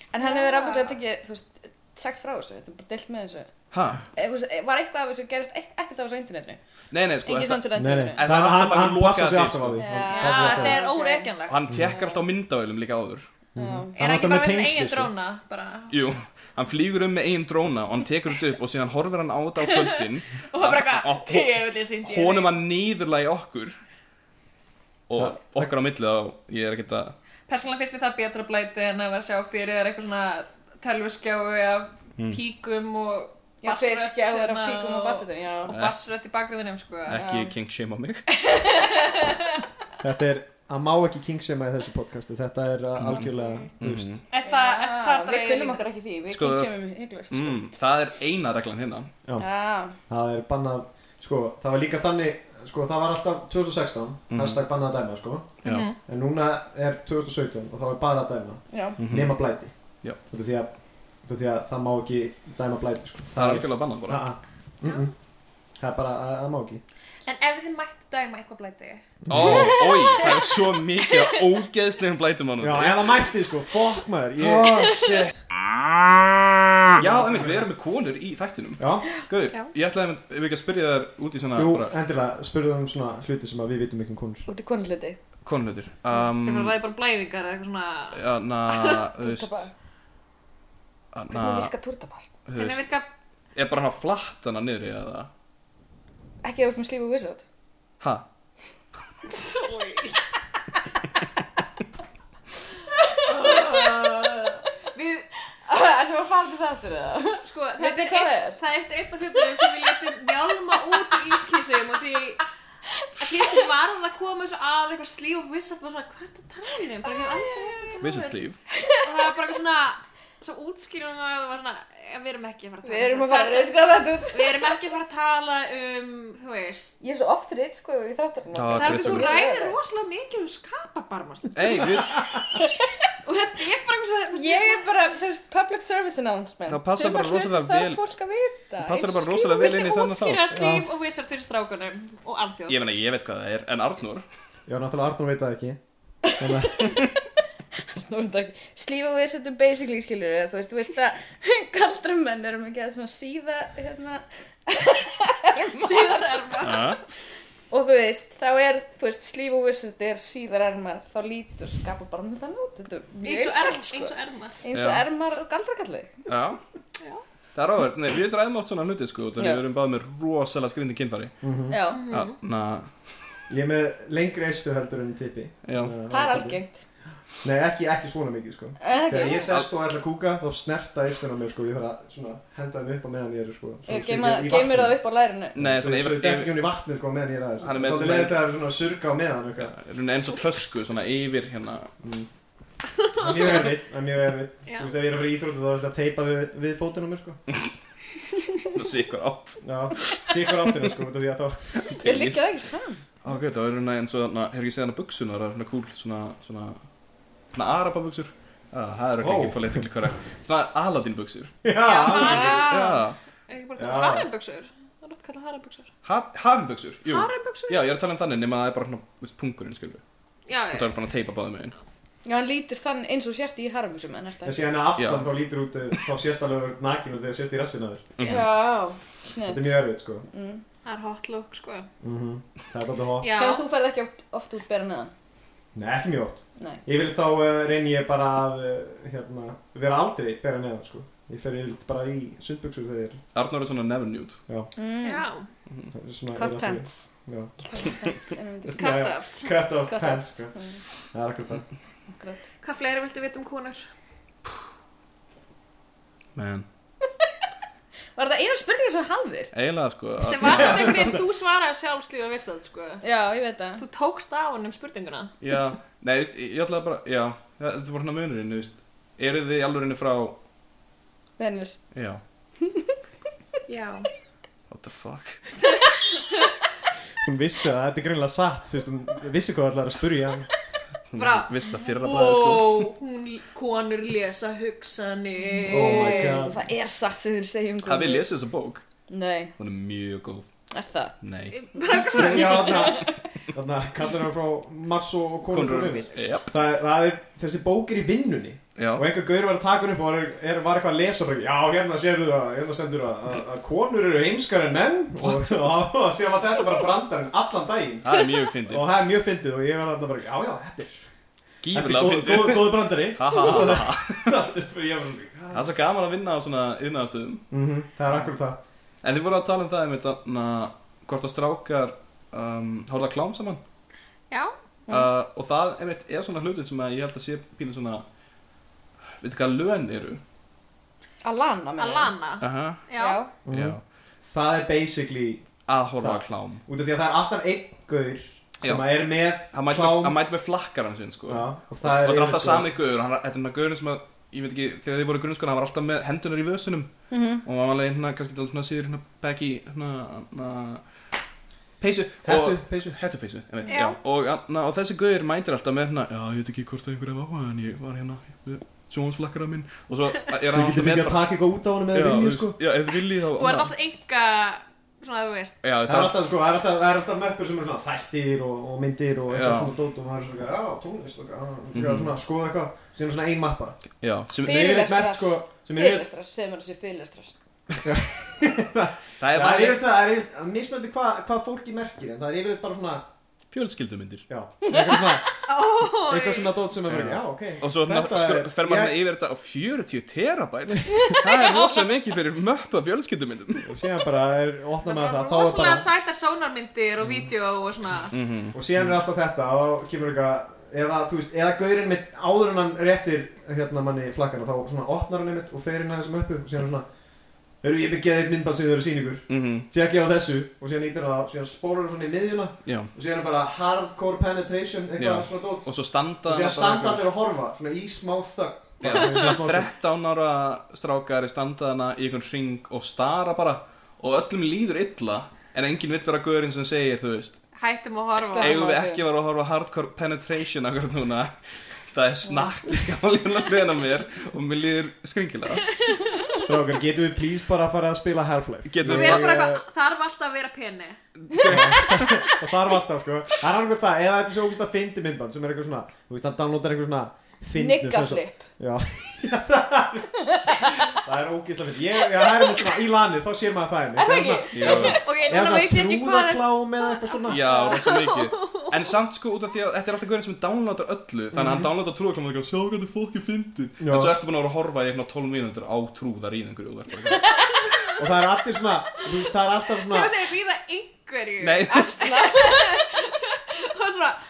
En hann hefur ábúinlega tekið, þú veist, sagt frá þessu, þetta er bara deilt með þessu. Ha? Eh, þú veist, Var eitthvað af þessu gerist ekk- ekkert á þessu internetinu? Nei, nei, sko Engin þetta, samtölu á Nei, nei, internetinu? En það, það er hann, alltaf hann bara lokað passa sig til, alltaf sko. á því Já. Ok. Já, það er óreikjanlegt. Hann passar sig alltaf á því. Hann tekkar alltaf á myndavölum líka áður Já. Hann Er hann ekki átti bara með að vera sinna tengsl, eigin sko. dróna, bara? Jú, hann flýgur um með eigin dróna og hann tekur þetta upp og síðan horfir hann á þetta á kvöldin Og bara eitthvað, Á- ég vil ég syndi Honum að niðurlægi okkur og okkar á millið á, ég er ekkert að Persónlega finnst mér það betra blæti en að vera að sjá fyrir þér eitthvað svona tölvuskjáu af Hmm. píkum og Já, hver skjáður af píkum hérna, og bassröttina bassutinu, já. Eh. og bassrött í bakgruðinum, sko. ekki king shame á mig Þetta er að má ekki kingsema í þessu podcasti Þetta er Mm. uh, algjörlega þú Mm-hmm. veist. Er það, er það Við kunnum líka? okkar ekki því, við Sko, kunnum sem við hygglust, sko. mm, Það er eina reglan hérna Já. Já, Það er bannað Sko, það var líka þannig Sko, það var alltaf 2016 Mm-hmm. Hashtag bannað að dæma, sko Já, Mhm. En núna er 2017 og þá er bara að dæma já. Nema blæti Mm-hmm. Já. Þú veist því að Þú veist því að það má ekki dæma blæti, sko það er algjörlega bannað bara Ah, ah. Mm -mm. Það er bara að, að má ekki En ef þið mættu dæma eitthvað blæti Ó, oi, það er svo mikið af ógeðslegum blætum hann Já, ef það mætti, sko, fokk maður ég... Oh shit Já, einmitt, við erum með konur í þættinum Já, Gauður, Já. ég ætlaði einmitt, ef við ekki að spyrja þér út í svona jú, bara endilega, spurðu um svona hluti sem að við vitum ekki um konur Út í konuliti. konunautur Ég um, ræði bara blæðingar eða eitthvað svona Já, na, þú veist Túrtabar. Na, Hvernig virka túrtabar? þú Hvernig veist virka Er bara hann á flatt hann að niður í eða Ekki ef þú ert með slífu wizard. Ha? Við, Ætlum við að fara til það aftur eða? sko, Veitir þetta er hvað einn- það er? Það er eftir einn af hlutunum sem við letum njálma út úr ískísum og því að því að varð að koma þessu að eitthvað slíf og vissat bara svona, hvað er þetta talinu? um?" Bara ekki aldrei heyrt þetta Vincent Sleeve Og það er bara eitthvað svona, svo útskýrum að það var svona, "Ja, við erum ekki að fara að tala um Við erum að fara að reyska þetta út. Við erum ekki að fara að tala um, þú veist Ég er svo oft reitt sko í þátturinn. Já, Það er því Kristján. þú ræðir rosalega mikið um skapabarmast Ei, við, og þetta er bara eitthvað svona Ég er bara, þú veist, public service announcement. Það passar Sumar bara hluti rosalega þarf vel- fólk að vita. Það passar Eins og bara rosalega vel slífur inn í viltu þennan útskýra Skýra þátt. slíf og vissar fyrir strákunum og alþjóð ég meina, ég veit hvað það er En Arnur Já, náttúrulega Arnur veit það ekki Þannig að Nú er þetta ekki. Slífa og við setjum basically skilur þú veist, þú veist að kaldra menn erum ekki að svona síða hérna, Síðar er maður Ha? og þú veist, þá er, þú veist, slífa og við setjum síðar ermar, þá lítur skapa bara með þannig út, þetta er Eins mjög og erma, einfalt, eins og erma sko. eins og Já. ermar og galdra kallið. Já Það er áverð, nei, við dræðum átt svona hluti sko Þannig Já. við erum báðið með rosalega skrýndi kynfæri Já, Mhm. Þannig að, Mhm. Ég er með lengri eistu heldur en tippi Eh, já það er algengt. Nei, ekki, ekki svona mikið sko En Þegar ekki, ég sest og ætla að kúka þá snerta eistun á mér sko Ég þarf að svona, henda þeim upp á meðan ég er sko Svo ég sé geima- ekki í geymir vatninu. það upp á lærinu. Nei, Svo svona ég yfir, dekki ekki yfir, hún í vatnið sko á meðan ég er aðeins Hann er Þá með- er leiðilegt að það er svona að surga á meðan eitthvað svona eins og tösku, svona yfir hérna Mm. Það er Mjög erfitt, það er mjög erfitt Já. Þú veist, ef ég er að vera íþróttu þá er þetta að teipa við, við fótinn á mér sko Það sé ykkur átt Já, sikur áttinu sko, út af því að þá Við liggja það ekki saman. Ok, það er hérna eins og þarna, hefur ekki séð hana buksunar, það er hérna kúl, svona, svona, svona araba buksur. Já, það er ekki Ó. ekki politically correct. Svona Aladdin buksur. Já, Ah. Já, Er ekki bara að Já. kalla haramböksur? Það er nátt að kalla haramböksur hafin buksur, jú. Haramböksur? Já, ég er að tala um þannig nema það er bara hérna, veist, pungurinn, skilur við. Já, Og já það er bara um að teipa báðum meginn. Já, hann lítur þann eins og sért í haramisum en næsta. En síðan að aftan Já. þá lítur út, uh, þá sést alveg nakinu þegar sést í restina þér. Mhm. Já, Mm. Þetta snett. er mjög erfitt sko. Það er hot look, sko Það er alltaf hótt. Já, Þannig að þú ferð ekki oft, oft út bera neðan. Nei, ekki mjög hótt. Nei. Yfirleitt þá uh, reyni ég bara að uh, hérna, vera aldrei bera neðan sko. Ég fer yfirleitt bara í sundbuksur þegar ég er- Arnur er svona never nude. Mm. já það er svona... Hot er alltaf- pants. Já. Akkurat. Cut-offs Cut off Cut pants offs. sko. Mm. Það er akkur það. Hvað fleira viltu vita um konur? Man. Var þetta eina spurninga sem þú hafðir? Eiginlega sko sem var samt einhvern veginn þú svaraði sjálfslíða virsað sko Já, ég veit það. þú tókst á hann um spurninguna Já, nei, þú veist, ég ég ætlaði bara, já, það- þetta var hérna munurinn, þú veist Eru þið í alvörinu frá, Venus. já, já what the fuck Hún vissi að þetta er greinlega satt, fyrst hún vissi hvað allar að spurja hann. Hún Bara- vissi það fyrra bræði sko Ó, hún konur lesa hugsanir Oh my god. Það er satt sem þið segjum. Hafið þið lesið þessa bók? Nei, Hún er mjög góð, er það? nei bara eitthvað svona Já, þarna, þarna kallar hann frá Mars og og konur frá Venus. Já, Það er, það er, þessi bók er í vinnunni já, og einhver gaur var að taka hann upp og var, er, var eitthvað að lesa og bara, já, hérna sérðu að, hérna stendur að, að, að konur eru heimskar en menn og, og, og síðan var þetta bara brandarinn allan daginn það er mjög fyndið og það er mjög fyndið og ég var alltaf bara, já, já, þetta er Þetta Gífurlega er góð- fyndið góð- góður brandari Ha, ha, ha, ha. Þetta er fyrir ég Það er svo gaman að vinna á svona yðnaðarstöðum var Mhm, Það er akkur það En þið voru að tala um það einmitt að na, hvort að strákar um, horfa á klám saman já, uh, og það einmitt er svona hlutin sem að ég held að sé pínu svona veitu hvað lön eru Alana, meina. Alana uh Já. já, já, Það er basically að horfa Mm. Það. á klám út af því að það er alltaf einn gaur Já. sem að er með hann mæti, með, hann mæti með flakkaran sinn sko Já, og og það er sko- yfirleitt- alltaf sami guður og hann- þetta er hann gaurinn sem að ég veit ekki, þegar þið voru grunnskona, hann var alltaf með hendunar í vösunum Mhm. og hann var alveg hérna, kannski dálítið svona síður hérna, baggy, hérna, hérna peysu Hettu, og, peysu hettupeysu, ég veit, Já. já. Og, na, og þessi gauðir mændir alltaf með hérna, já, ég veit ekki hvort það einhverja var áhuga en ég var hérna með sjónsflakkara minn og svo er hann Þú alltaf getur með ekki að taka eitthvað út á hann með já, þú vilja veist, sko já, ef þið viljið þá og er alltaf enga svona þú veist já, Það er alltaf, sko, það er alltaf, það er alltaf möppur sem eru svona þættir og, og myndir og eitthvað Já. svona dót og það er svona, já, tónlist og eitthvað, mm Mhm. svona, skoða eitthvað, sem er svona ein mappa. já, sem, Sem er yfirleitt Fyrirlestrar. merkt, sko, sem er yfirleitt- Fyrirlestrar, segjum hann að sé fyrirlestrar. það er Það er bara yfirleitt, það er yfirleitt, mismöndi hvað hva fólki merkir, en það er yfirleitt bara svona, fjölskyldumyndir já, eitthvað svona, oh, eitthvað svona dót sem er bara, Já. já, ok. og svo na, þetta skr, er- fer maður ég- yfir þetta á 40 terabæt það er rosa mikið fyrir möppa fjölskyldumyndum Og síðan bara er, opna maður það, þá er rosalega bara, Mm. sætar sónarmyndir og vídeo og svona Mhm. og síðan er alltaf þetta, og þá kemur eitthvað, eða, þú veist, eða gaurinn mitt áður en hann réttir, hérna, manni flakkana, þá svona opnar hann einmitt og fer inn að þessum uppu, og síðan er svona, Hörru, ég byggjaði eitt myndband sem þau eru að sína ykkur. Mhm, síðan ekki á þessu og síðan ítir það síðan spórar það svona í miðjuna já. og síðan er bara hardcore penetration eitthvað Já. svona dót og svo standa og síðan standa allir að horfa svona í smá þögg bara, í smá þögn. 13 ára strákar er standaðana í einhvern ring og stara bara og öllum líður illa en enginn vill vera gaurinn sem segir þú veist hættum að horfa Slá. eigum við maður ekki að vera að horfa á hardcore penetration akkur núna það er snakk í skálinu að leina mér og mér líður skringilega strákar getum við please bara að fara að spila Half-Life Getum Þú við vera bara eitthvað, þarf alltaf að vera penni og það er alltaf sko það er alveg það eða þetta er svo ógust að fyndi myndband sem er eitthvað svona þú veist hann downloadar eitthvað svona fyndnu sem er svo- Niggaflip. Já, það er ógislega fyrir Ég, já, það er með svona í lanið, þá sér maður það Er einmitt. það er ekki? svona- Já. ok, Eða núna svona veit ég ekki hvað er trúðaklám eða eitthvað svona Já, rosa mikið En samt sko út af því að þetta er alltaf gaurinn sem downloadar öllu Þannig að hann downloadar trúðaklum og það er Sjá hvað þið fólki fyndi Já. En svo ertu búin að vera að horfa í eitthvað 12 mínútur á trúðar í einhverju og verður bara Og það er allir svona, þú veist, það er alltaf þú svona segir ríða einhverju Nei, og svona,